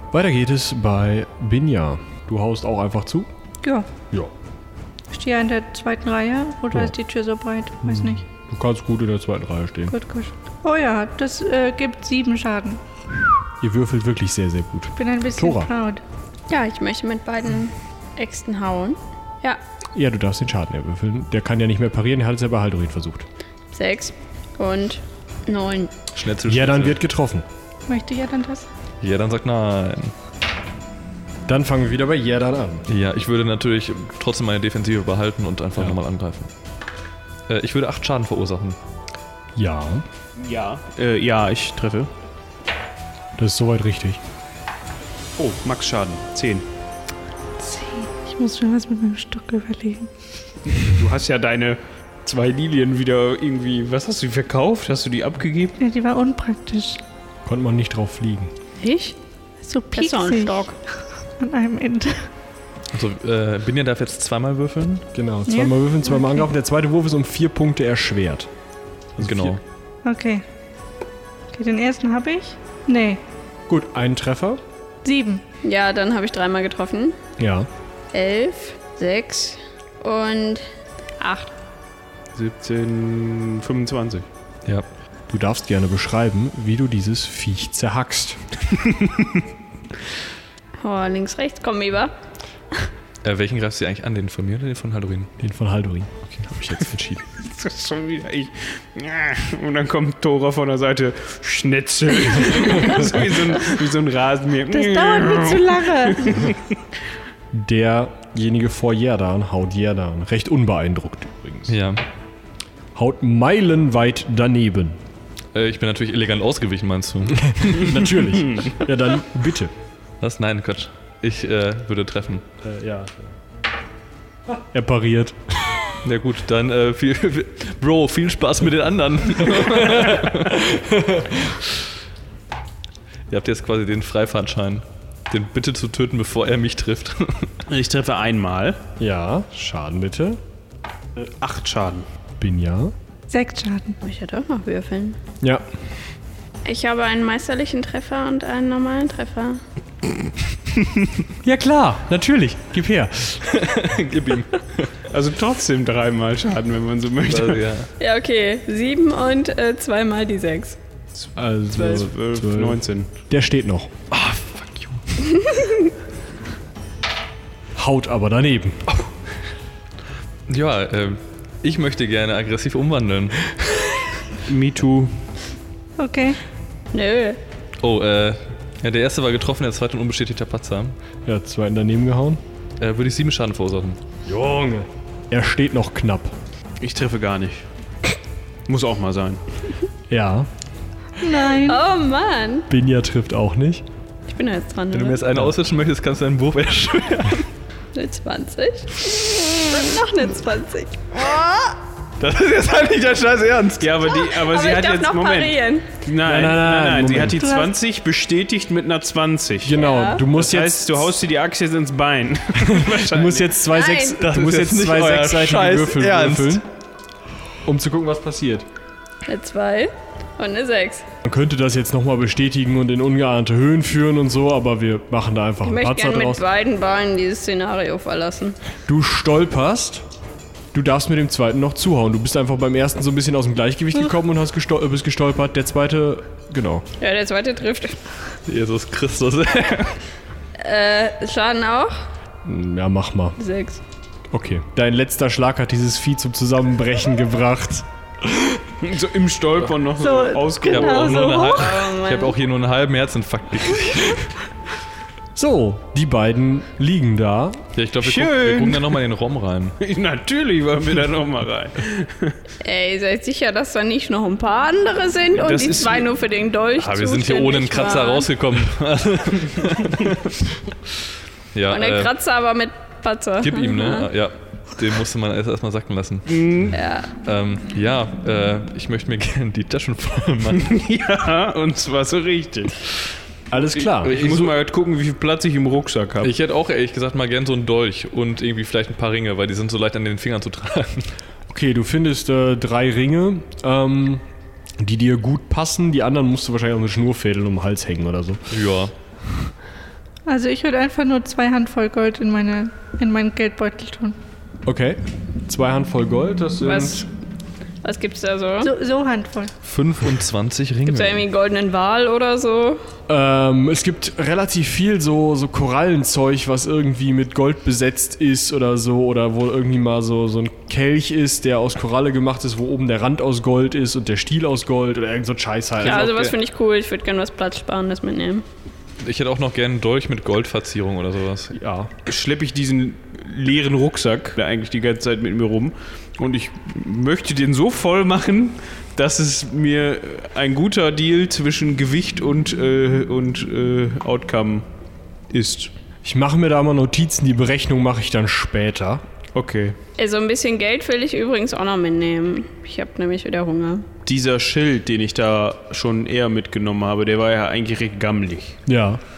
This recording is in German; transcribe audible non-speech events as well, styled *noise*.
Weiter geht es bei Binja. Du haust auch einfach zu? Ja. Ja. Ich stehe in der zweiten Reihe oder Ja. ist die Tür so breit? Weiß nicht. Du kannst gut in der zweiten Reihe stehen. Gut, gut. Oh ja, das äh, gibt sieben Schaden. Ihr würfelt wirklich sehr, sehr gut. Bin ein bisschen Tora. proud. Ja, ich möchte mit beiden Äxten hauen. Ja, Ja, du darfst den Schaden erwürfeln. Der kann ja nicht mehr parieren, der hat es ja bei Haldorin versucht. sechs und neun. Schnetzel, Ja, dann Schnetzel. wird getroffen. Möchte ja dann das? Ja, dann sagt nein. Dann fangen wir wieder bei Jerdan an. Ja, ich würde natürlich trotzdem meine Defensive behalten und einfach nochmal angreifen. Äh, ich würde 8 Schaden verursachen. Ja, Ja. Äh, ja, ich treffe. das ist soweit richtig. Oh, Max Schaden. Zehn. Ich muss schon was mit meinem Stock überlegen. Du hast ja deine zwei Lilien wieder irgendwie. Was hast du die verkauft? Hast du die abgegeben? Ja, die war unpraktisch. Konnte man nicht drauf fliegen. Ich? So Das ist doch ein pieksig Stock. an einem Ende. Also, äh, Binja darf jetzt zweimal würfeln. Genau, zweimal würfeln, zweimal angreifen. Der zweite Wurf ist um vier Punkte erschwert. Also genau. vier. Okay. Okay, den ersten habe ich. Nee, Gut, ein Treffer. sieben. Ja, dann habe ich dreimal getroffen. Ja. Elf, sechs und acht. 17, 25. Ja. Du darfst gerne beschreiben, wie du dieses Viech zerhackst. Oh, links, rechts, komm, Eva. Äh, welchen greifst du eigentlich an? Den von mir oder den von Haldorin? Den von Haldorin. Okay, habe ich jetzt entschieden. Das ist schon wieder ich. äh, Und dann kommt Tora von der Seite. Schnetzel. *laughs* so wie so ein, wie so ein Rasenmäher. Das dauert mir zu lange. *laughs* *laughs* Derjenige vor Jerdan haut Jerdan. Recht unbeeindruckt übrigens. Ja. Haut meilenweit daneben. Äh, ich bin natürlich elegant ausgewichen, meinst *laughs* du? Natürlich. *laughs* ja, dann bitte. Was? Nein, Quatsch. Ich äh, würde treffen. ja. Er pariert. Ja gut, dann äh, viel, *laughs* Bro, viel Spaß mit den anderen. *laughs* Ihr habt jetzt quasi den Freifahrtschein. Den bitte zu töten, bevor er mich trifft. Ich treffe einmal. Ja, Äh, Schaden bitte. Acht Schaden. Bin ja. Sechs Schaden. Ich hätte auch noch würfeln. Ja. Ich habe einen meisterlichen Treffer und einen normalen Treffer. Ja klar, natürlich. Gib her. Gib ihm. Also trotzdem dreimal Schaden, wenn man so Also, möchte. *laughs* ja. Ja, okay. Sieben und äh, zweimal die sechs. Also, 12, 19. Der steht noch. Ah, fuck you. *laughs* Haut aber daneben. Ja, äh, ich möchte gerne aggressiv umwandeln. Me too. Okay. Nö. Oh, äh, ja, der erste war getroffen, der zweite ein unbestätigter Patzer. Er hat zweiten daneben gehauen. Äh, würde ich sieben Schaden verursachen. Junge. Er steht noch knapp. Ich treffe gar nicht. Muss auch mal sein. Ja. Nein. Oh Mann. Binja trifft auch nicht. Ich bin jetzt dran. Wenn du mir jetzt eine auswischen möchtest, kannst du deinen Wurf erschweren. *laughs* Eine 20. Und *laughs* noch eine 20. Das ist jetzt halt nicht der Scheiß Ernst. Ja, *laughs* aber, die, aber, sie ich hat darf jetzt. noch Moment. parieren. Nein, nein, nein. nein, Sie Moment. hat die hast- 20 bestätigt mit einer 20. Genau, du musst Das jetzt. heißt, du haust dir die Axt jetzt ins Bein. du musst jetzt zwei sechs. Du musst ist jetzt jetzt zwei nicht euer sechsseitige Scheiß Würfel Ernst. würfeln. Um zu gucken, was passiert. Eine 2 und eine 6. Man könnte das jetzt nochmal bestätigen und in ungeahnte Höhen führen und so, aber wir machen da einfach Ich einen möchte Patzer gerne mit draus. beiden Beinen dieses Szenario verlassen. Du stolperst. Du darfst mit dem zweiten noch zuhauen. Du bist einfach beim ersten so ein bisschen aus dem Hm. Gleichgewicht gekommen und hast gestol bist gestolpert. Der zweite, genau. Ja, der zweite trifft. *laughs* Jesus Christus. Äh, Schaden auch? Ja, mach mal. 6. Okay. Dein letzter Schlag hat dieses Vieh zum Zusammenbrechen gebracht. *laughs* So im Stolpern noch so Ich habe ausgehoben. auch, nur Genau so eine hoch. halb- ich hab auch hier nur einen halben Herzinfarkt gekriegt. So, die beiden liegen da. Ja, ich glaube, wir, gucken- wir Schön. gucken da nochmal in den Raum rein. Natürlich wollen wir da nochmal rein. Ey, seid sicher, dass da nicht noch ein paar andere sind und das die ist- zwei nur für den Dolch Ah, wir sind hier ohne einen zuständig Kratzer waren. *laughs* rausgekommen. ja, Und der äh, Kratzer aber mit Patzer. gib ihm, ne? Ja, den musste man erst erstmal sacken lassen. Mhm. Ja, ähm, ja äh, ich möchte mir *laughs* gerne die Taschen *laughs* voll machen. ja, und zwar so richtig. Alles klar. Ich, muss mal halt gucken, wie viel Platz ich im Rucksack habe. Ich hätte auch ehrlich gesagt mal gern so einen Dolch und irgendwie vielleicht ein paar Ringe, weil die sind so leicht an den Fingern *laughs* zu tragen. Okay, du findest äh, drei Ringe, ähm, die dir gut passen. Die anderen musst du wahrscheinlich auch eine Schnurfädel um den Hals hängen oder so. Ja. Also ich würde einfach nur zwei Handvoll Gold in, meine, in meinen Geldbeutel tun. Okay. Zwei Handvoll Gold, das sind. *laughs* Was, was gibt's da so? So, so Handvoll. 25 Ringe. Gibt's da irgendwie einen goldenen Wal oder so? Ähm, es gibt relativ viel so, so Korallenzeug, was irgendwie mit Gold besetzt ist oder so, oder wo irgendwie mal so, so ein Kelch ist, der aus Koralle gemacht ist, wo oben der Rand aus Gold ist und der Stiel aus Gold oder irgend so ein Scheiß halt. Ja, also okay. was finde ich cool. Ich würde gerne was Platzsparendes mitnehmen. Ich hätte auch noch gern einen Dolch mit Goldverzierung oder sowas. ja. schleppe ich diesen leeren Rucksack der eigentlich die ganze Zeit mit mir rum. Und ich möchte den so voll machen, dass es mir ein guter Deal zwischen Gewicht und, äh, und äh, Outcome ist. Ich mache mir da mal Notizen, die Berechnung mache ich dann später. Okay. Ey, Äh, so ein bisschen Geld will ich übrigens auch noch mitnehmen. Ich habe nämlich wieder Hunger. Dieser Schild, den ich da schon eher mitgenommen habe, der war ja eigentlich recht gammelig. Ja.